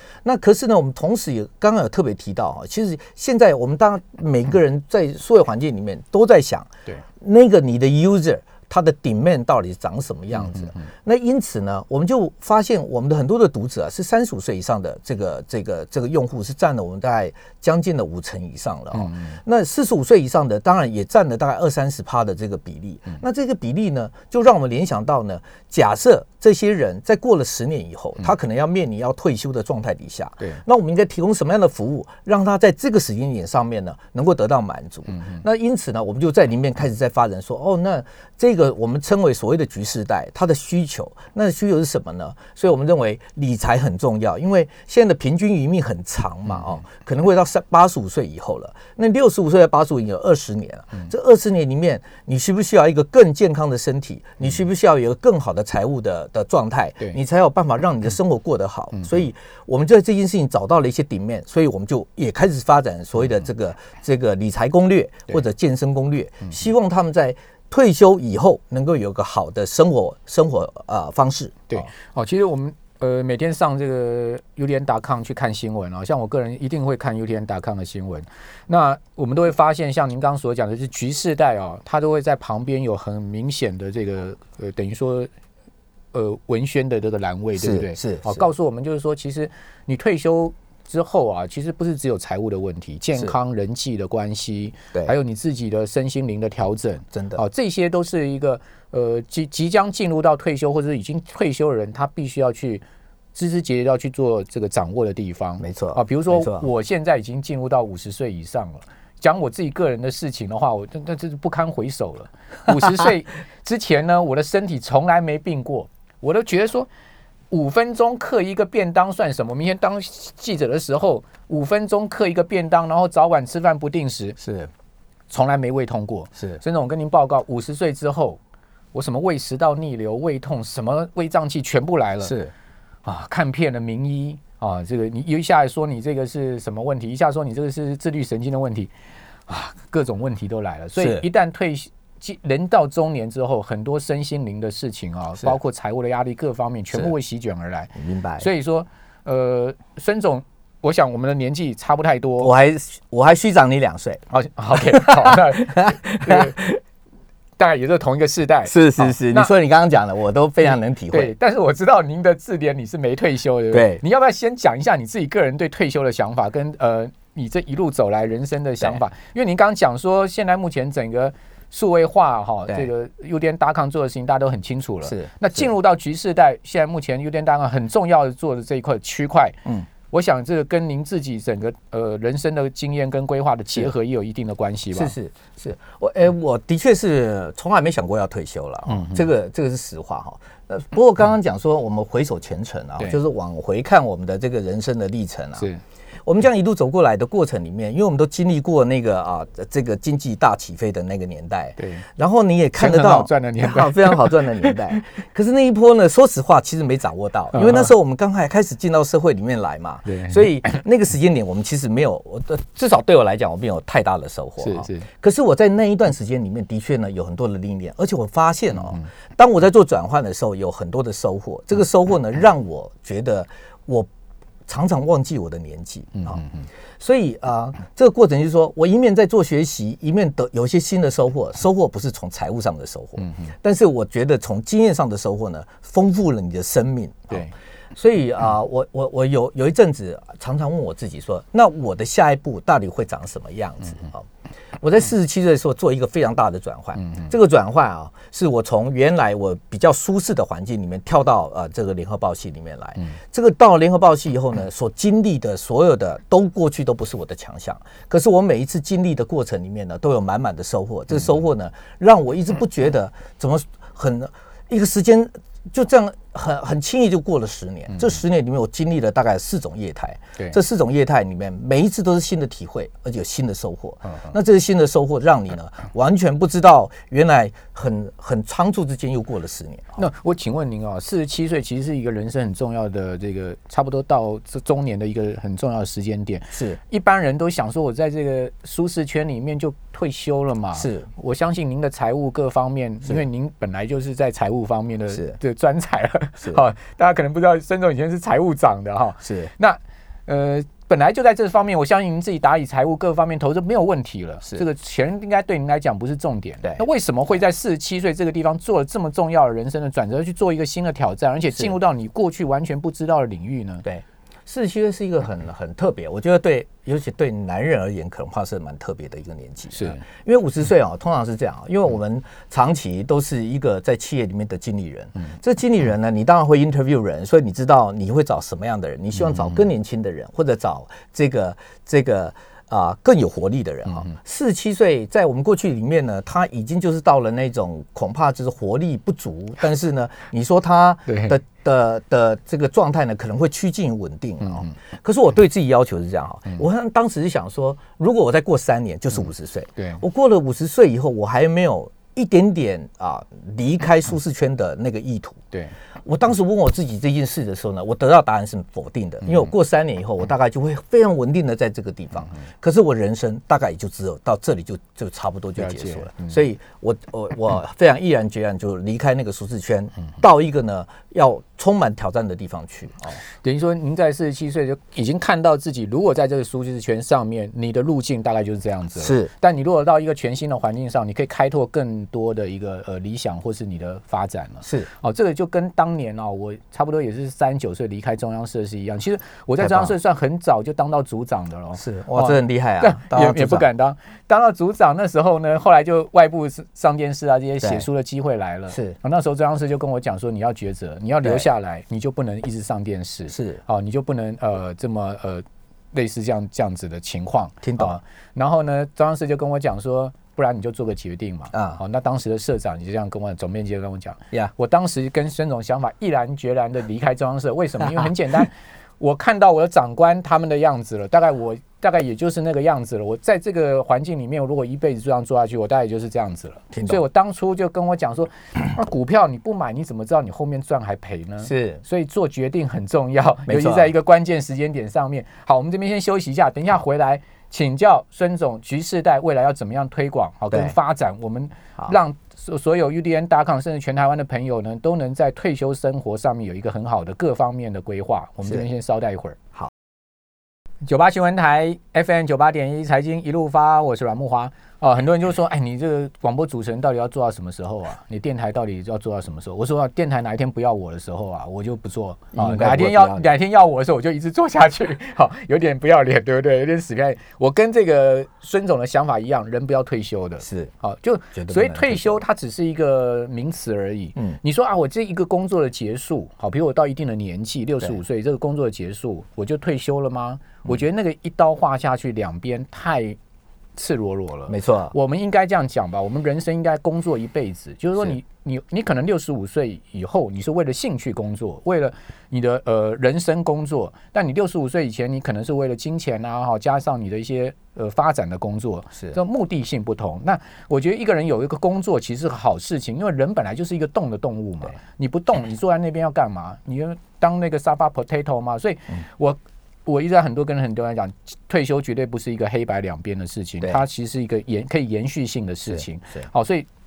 那可是呢，我们同时也刚刚有特别提到啊，其实现在我们当每个人在数位环境里面都在想，对，那个你的 user 他的 demand 到底长什么样子？那因此呢，我们就发现我们的很多的读者啊，是三十五岁以上的这个这个这个用户是占了我们大概将近的五成以上了哦。那四十五岁以上的当然也占了大概二三十趴的这个比例。那这个比例呢，就让我们联想到呢，假设这些人在过了十年以后，他可能要面临要退休的状态底下，对那我们应该提供什么样的服务，让他在这个时间点上面呢，能够得到满足？那因此呢，我们就在里面开始在发展说，哦，那这个我们称为所谓的局势带，它的需求，那需求是什么呢？所以我们认为理财很重要，因为现在的平均余命很长嘛，哦，可能会到三八十五岁以后了。那六十五岁到八十五有二十年了，这二十年里面，你需不需要一个更健康的身体？你需不需要有一个更好的财务的的状态？嗯对嗯你才有办法让你的生活过得好。所以我们在这件事情找到了一些顶面，所以我们就也开始发展所谓的这嗯个、这个理财攻略或者健身攻略，希望他们在退休以后能够有个好的生活生活呃方式。对哦，哦，其实我们呃每天上这个 u t n .com 去看新闻啊、像我个人一定会看 u t n .com 的新闻。那我们都会发现，像您刚刚所讲的，是局势带哦，它都会在旁边有很明显的这个呃，等于说。呃，文宣的这个栏位，对不是对？是哦，是告诉我们就是说，其实你退休之后啊，其实不是只有财务的问题，健是康、人际的关系，对还有你自己的身心灵的调整，真的哦，这些都是一个呃即即将进入到退休或者是已经退休的人，他必须要去枝枝节节地要去做这个掌握的地方。没错啊，比如说没错我现在已经进入到五十岁以上了。讲我自己个人的事情的话，我那那这是不堪回首了。五十岁 之前呢，我的身体从来没病过，我都觉得说五分钟刻一个便当算什么？明天当记者的时候，五分钟刻一个便当，然后早晚吃饭不定时，是从来没胃痛过。是孙总，我跟您报告，五十岁之后，我什么胃食道逆流、胃痛、什么胃胀气全部来了。是啊，看遍了名医啊，这个你一下说你这个是什么问题，一下说你这个是自律神经的问题，啊，各种问题都来了。所以是一旦退休人到中年之后，很多身心灵的事情啊，是包括财务的压力各方面，全部是会席卷而来。明白。所以说，呃，孙总，我想我们的年纪差不太多，我还我还虚长你两岁，好，OK，好，哦 那呃大概也是同一个世代，是好是是，那你说你刚刚讲的，我都非常能体对会。，但是我知道您的字典你是没退休的，不对你要不要先讲一下你自己个人对退休的想法，跟呃你这一路走来人生的想法？因为您刚刚讲说，现在目前整个数位化哈，对这个 U 点大康做的事情大家都很清楚了。是那进入到局势带，现在目前 U 点大康很重要的做的这一块区块，嗯。我想这个跟您自己整个呃人生的经验跟规划的结合也有一定的关系吧？是是是，我哎、我的确是从来没想过要退休了，嗯，这个这个是实话哈。呃，不过刚刚讲说我们回首前程啊对，就是往回看我们的这个人生的历程啊，是我们这样一路走过来的过程里面，因为我们都经历过那个啊，这个经济大起飞的那个年代，对，然后你也看得钱很到好赚的年代 非常好赚的年代。可是那一波呢，说实话，其实没掌握到，因为那时候我们刚还开始进到社会里面来嘛，啊对所以那个时间点我们其实没有，我呃至少对我来讲，我没有太大的收获。是啊是可是我在那一段时间里面，的确呢有很多的历练，而且我发现哦，嗯当我在做转换的时候，有很多的收获。这个收获嗯呢，让我觉得我常常忘记我的年纪嗯啊。所以啊、这个过程就是说我一面在做学习，一面得有一些新的收获。收获不是从财务上的收获，但是我觉得从经验上的收获呢，丰富了你的生命。啊对，所以啊、我我我有有一阵子常常问我自己说，那我的下一步到底会长什么样子？啊、我在四十七岁的时候做一个非常大的转换，这个转换啊，是我从原来我比较舒适的环境里面跳到呃这个联合报系里面来。这个到联合报系以后呢，所经历的所有的都过去都不是我的强项，可是我每一次经历的过程里面呢，都有满满的收获。这个收获呢，让我一直不觉得怎么很一个时间就这样很很轻易就过了十年。这十年里面，我经历了大概四种业态。对这四种业态里面，每一次都是新的体会，而且有新的收获。那这些新的收获，让你呢完全不知道，原来很很仓促之间又过了十年。那我请问您啊，四十七岁其实是一个人生很重要的这个，差不多到这中年的一个很重要的时间点。是一般人都想说，我在这个舒适圈里面就退休了嘛。是我相信您的财务各方面，因为您本来就是在财务方面的是这专才了。是 好，大家可能不知道，孙总以前是财务长的哈。是那呃，本来就在这方面，我相信您自己打理财务各方面投资没有问题了。是这个钱应该对您来讲不是重点。对那为什么会在四十七岁这个地方做了这么重要的人生的转折，去做一个新的挑战，而且进入到你过去完全不知道的领域呢？对。四十七岁是一个很 很特别，我觉得对，尤其对男人而言，可能怕是蛮特别的一个年纪。啊是嗯因为五十岁啊，通常是这样啊，因为我们长期都是一个在企业里面的经理嗯人。这经理人呢，你当然会 interview 人，所以你知道你会找什么样的人，你希望找更年轻的嗯人，或者找这个这个。啊、更有活力的人啊、嗯四十七岁，在我们过去里面呢，他已经就是到了那种恐怕就是活力不足，但是呢，你说他 对的呃的的这个状态呢，可能会趋近于稳定啊、可是我对自己要求是这样哈、我我当时是想说，如果我再过三年，就是五十岁。对我过了五十岁以后，我还没有一点点啊离开舒适圈的那个意图。对，我当时问我自己这件事的时候呢，我得到答案是否定嗯的，因为我过三年以后，我大概就会非常稳定的在这个地嗯方。可是我人生大概也就只有到这里就就差不多就结束了嗯了，所以我我我非常毅然决然就离开那个舒适圈，嗯到一个呢要充满挑战的地方去。哦，等于说您在四十七岁就已经看到自己，如果在这个舒适圈上面，你的路径大概就是这样子了。是，但你如果到一个全新的环境上，你可以开拓更多的一个呃理想或是你的发展了。是哦，这个就跟当年哦，我差不多也是三十九岁离开中央社是一样。其实我在太中棒央社算很早就当到组长的了。是，哦哇，这很厉害但啊！当 也然也组不长敢当，当到组长那时候呢，后来就外部上电视啊这些写对书的机会来了。是哦那时候中央社就跟我讲说，你要抉择，你要留对下来，你就不能一直上电视。是哦，你就不能呃这么呃类似这样这样子的情况，听懂啊然后呢，张老师就跟我讲说，不然你就做个决定嘛。啊好、那当时的社长也就这样跟我，总编辑就跟我讲，呀，我当时跟孙总想法毅然决然的离开中央社，为什么？因为很简 单，我看到我的长官他们的样子了，大概我大概也就是那个样子了。我在这个环境里面，如果一辈子这样做下去，我大概也就是这样子了。听懂所以我当初就跟我讲说， 那股票你不买，你怎么知道你后面赚还赔呢？是所以做决定很重要，没尤错其在一个关键时间点上面。好，我们这边先休息一下，等一下回来请教孙总，局世代未来要怎么样推广好对跟发展，我们好让所所有 UDN 大抗甚至全台湾的朋友呢，都能在退休生活上面有一个很好的各方面的规划。我们这边先稍待一会儿。好，九八新闻台 FM 九八点一财经一路发，我是阮木华。哦，很多人就说，哎，你这个广播主持人到底要做到什么时候啊？你电台到底要做到什么时候？我说、啊电台哪一天不要我的时候啊，我就不做啊、应哪该不会天不要要你哪天要我的时候，我就一直做下去。好，有点不要脸，对不对？有点死皮赖脸。我跟这个孙总的想法一样，人不要退休的。是好，就绝对不所以能退退休它只是一个名词而已。嗯你说啊，我这一个工作的结束，好，比如我到一定的年纪，六十五岁，这个工作嗯的结束，我就退休了吗？我觉得那个一刀划下去，两边太赤裸裸了。没错，我们应该这样讲吧，我们人生应该工作一辈子，就是说是你你你可能六十五岁以后，你是为了兴趣工作，为了你的呃人生工作，但你六十五岁以前，你可能是为了金钱啊，哈，加上你的一些呃发展的工作，是这目的性不同。那我觉得一个人有一个工作其实是个好事情，因为人本来就是一个动的动物嘛对，你不动，你坐在那边要干嘛？你要当那个沙发 potato 嘛？所以嗯我，我一直在很多跟很多人讲，退休绝对不是一个黑白两边的事情，对它其实是一个延可以延续性的事情。是好，所以。